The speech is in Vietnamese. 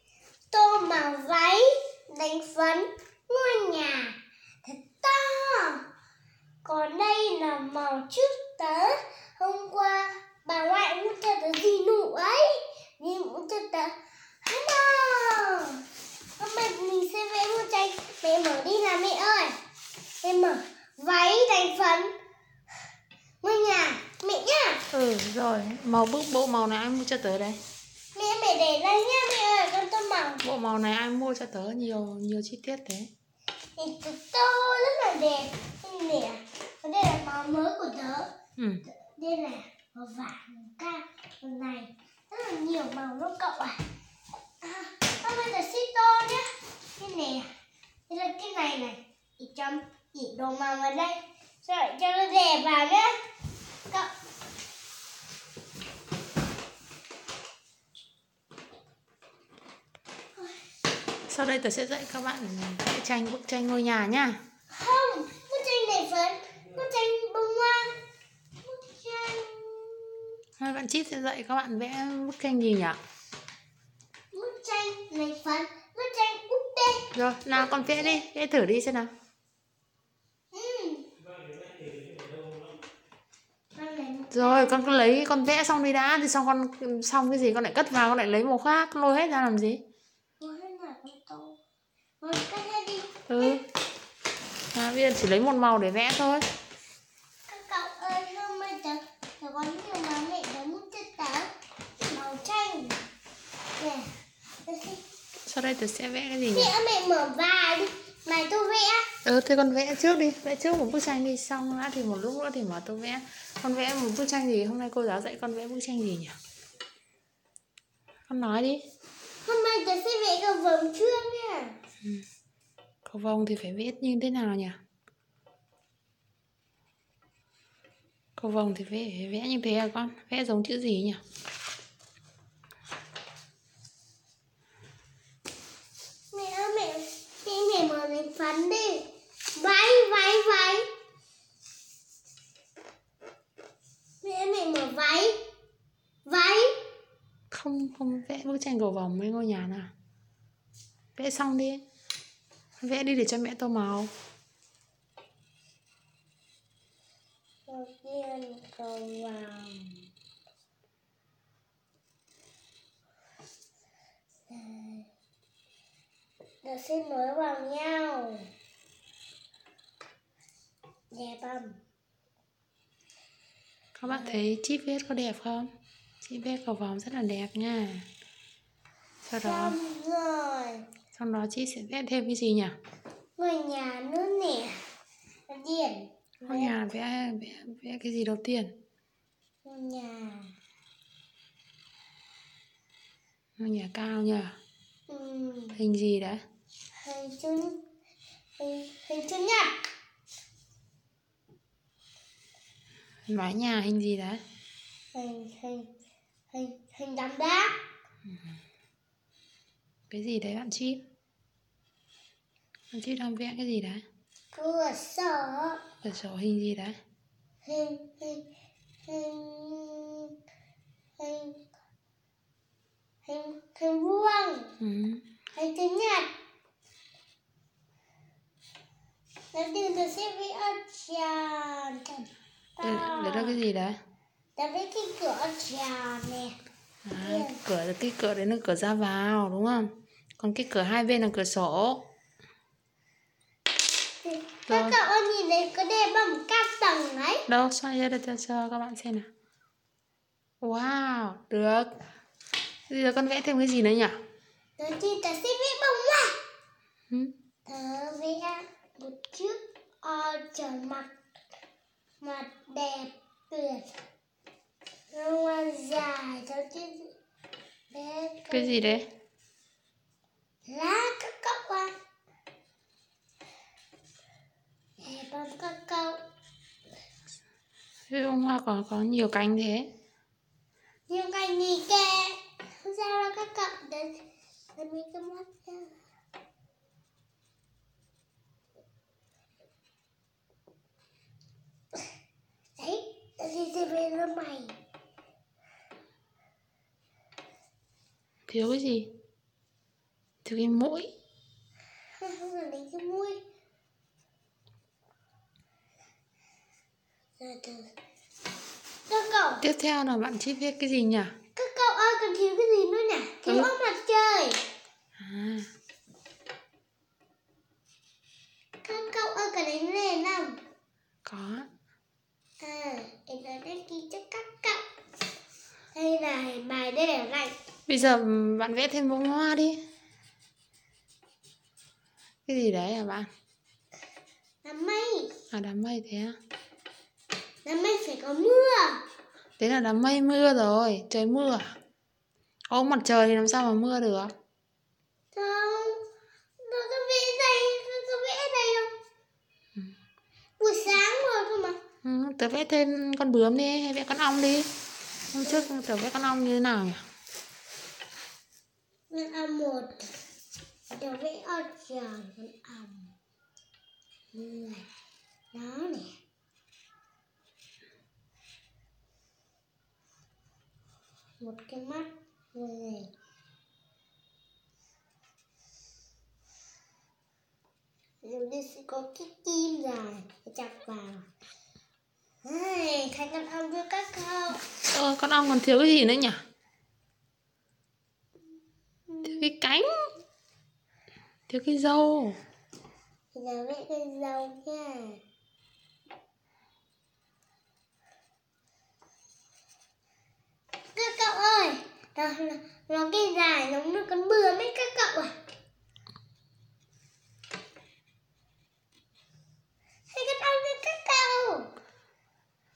tô màu váy đánh phấn, ngôi nhà thật to. Còn đây là màu trước tớ. Hôm qua bà ngoại mua cho tớ gì nụ ấy đi mua cho tớ. Hello hôm nay mình sẽ vẽ bức tranh. Mẹ mở đi nào mẹ ơi. Mẹ mở. Váy đánh phấn. Ngôi nhà. Mẹ nhá. Ừ rồi. Màu bức bộ màu nào em mua cho tớ đây? Bộ màu này ai mua cho tớ nhiều nhiều chi tiết thế. Thì tớ rất là đẹp. Nè đây là màu mới của tớ. Ừ. Đây là màu vàng cam màu này. Rất là nhiều màu luôn cậu à à nay tớ sẽ tô nhá. Đây nè đây là cái này này. Chỉ chấm chỉ đồ màu vào đây. Rồi cho nó đẹp vào nhá. Cậu Sau đây tớ sẽ dạy các bạn vẽ tranh bức tranh ngôi nhà nhá không bức tranh này phấn bức tranh bông hoa. Bức tranh Hai bạn Chip sẽ dạy các bạn vẽ bức tranh gì nhỉ? Bức tranh này phấn bức tranh búp bê. Rồi nào con vẽ đi Vẽ thử đi xem nào. Ừ. Rồi con cứ lấy con vẽ xong đi đã. Thì xong con xong cái gì con lại cất vào Con lại lấy màu khác lôi hết ra làm gì Ủa, thế nào con tô Rồi cắt hết đi Ừ. À, Bây giờ chỉ lấy một màu để vẽ thôi. Các cậu ơi hôm nay tớ Tớ có nhiều màu mẹ tớ muốn cho tớ Màu tranh. Nè Sau đây tớ sẽ vẽ cái gì nhỉ? Mẹ mẹ mở bài đi. Này tôi vẽ. Ừ thế con vẽ trước đi. Vẽ trước một bức tranh đi. Xong đã thì một lúc nữa thì mở tôi vẽ. Con vẽ một bức tranh gì? Hôm nay cô giáo dạy con vẽ bức tranh gì nhỉ? Con nói đi. Hôm nay tớ sẽ vẽ cầu vồng trước nha Cầu vồng thì phải vẽ như thế nào nhỉ? Cầu vồng thì phải vẽ như thế à con? Vẽ giống chữ gì nhỉ? Mẹ ơi mẹ Mẹ mẹ mở lấy phấn đi. Váy váy váy Mẹ mẹ mở váy Váy Không không vẽ bức tranh cầu vồng với ngôi nhà nào. Vẽ xong đi Vẽ đi để cho mẹ tô màu. Đầu tiên cầu vồng Được sẽ nối vào nhau. Đẹp không? Các bạn thấy chip viết có đẹp không? Chip viết cầu vồng rất là đẹp nha. Sau đó Xong rồi Sau đó chị sẽ vẽ thêm cái gì nhỉ? Ngôi nhà nữa nè tiên Ngôi nhà vẽ, vẽ vẽ cái gì đầu tiên? Ngôi nhà Ngôi nhà cao nhỉ? Ừm, Hình gì đấy? Hình chữ Hình, hình chữ nhật Mái nhà hình gì đấy? Hình hình Hình hình đám đá Cái gì đấy bạn chip? Bạn chip đang vẽ cái gì đấy? Cửa sổ Cửa sổ hình gì đấy? hình hình hình hình hình hình vuông Ừ. hình chữ nhật đầu tiên tôi sẽ vẽ tròn Đấy, là cái gì đấy? ta vẽ cái cửa tròn nè À, cửa cái cửa đấy là cửa ra vào đúng không? Còn cái cửa hai bên là cửa sổ. Các cậu nhìn thấy có đẹp không các tầng ấy Đâu, xoay ra cho, cho các bạn xem nào. Wow, được. Bây giờ con vẽ thêm cái gì nữa nhỉ? đầu tiên ta sẽ vẽ bông hoa Ừ. tớ vẽ một chiếc o tròn mặt mặt đẹp tuyệt Bông hoa dài tớ sẽ vẽ Cái gì đấy? lá không các cậu Cái bông hoa có có nhiều cánh thế. nhiều ngày nghỉ kè không sao đâu các cậu. Đến đến mấy cái mắt nha đấy đi xem bên nó mày. Thiếu cái gì? Thiếu cái mũi. Không đến cái mũi rồi từ các cậu. Tiếp theo là bạn chỉ viết cái gì nhỉ? Các cậu ơi còn thiếu cái gì nữa nhỉ? Thiếu Ừ. ông mặt trời. À. Các cậu ơi còn đến nền không? Có. À em nói đây ghi cho các cậu. Đây này bài đây là này bây giờ bạn vẽ thêm bông hoa đi. Cái gì đấy hả bạn? Đám mây. À đám mây thế à đám mây phải có mưa. Đấy là đám mây mưa rồi trời mưa. Có ông mặt trời thì làm sao mà mưa được? Không nó có vẽ đây nó có vẽ đây không? Ừ. buổi sáng rồi cơ mà. Ừ, tớ vẽ thêm con bướm đi hay vẽ con ong đi. Hôm trước tớ vẽ con ong như thế nào nhỉ? Ăn một Đầu vẽ ở tròn con ong. Người Đó nè Một cái mắt Người Rồi đây sẽ có cái kim dài để chặt vào. Đây, thành con ong cho các cậu. Ờ, con ong còn thiếu cái gì nữa nhỉ? Thiếu cái cánh. Thiếu cái râu. Thì là vẽ cây dâu nha Các cậu ơi Đó là, là cây dài giống như con bướm ấy các cậu à Hay con ong như các cậu.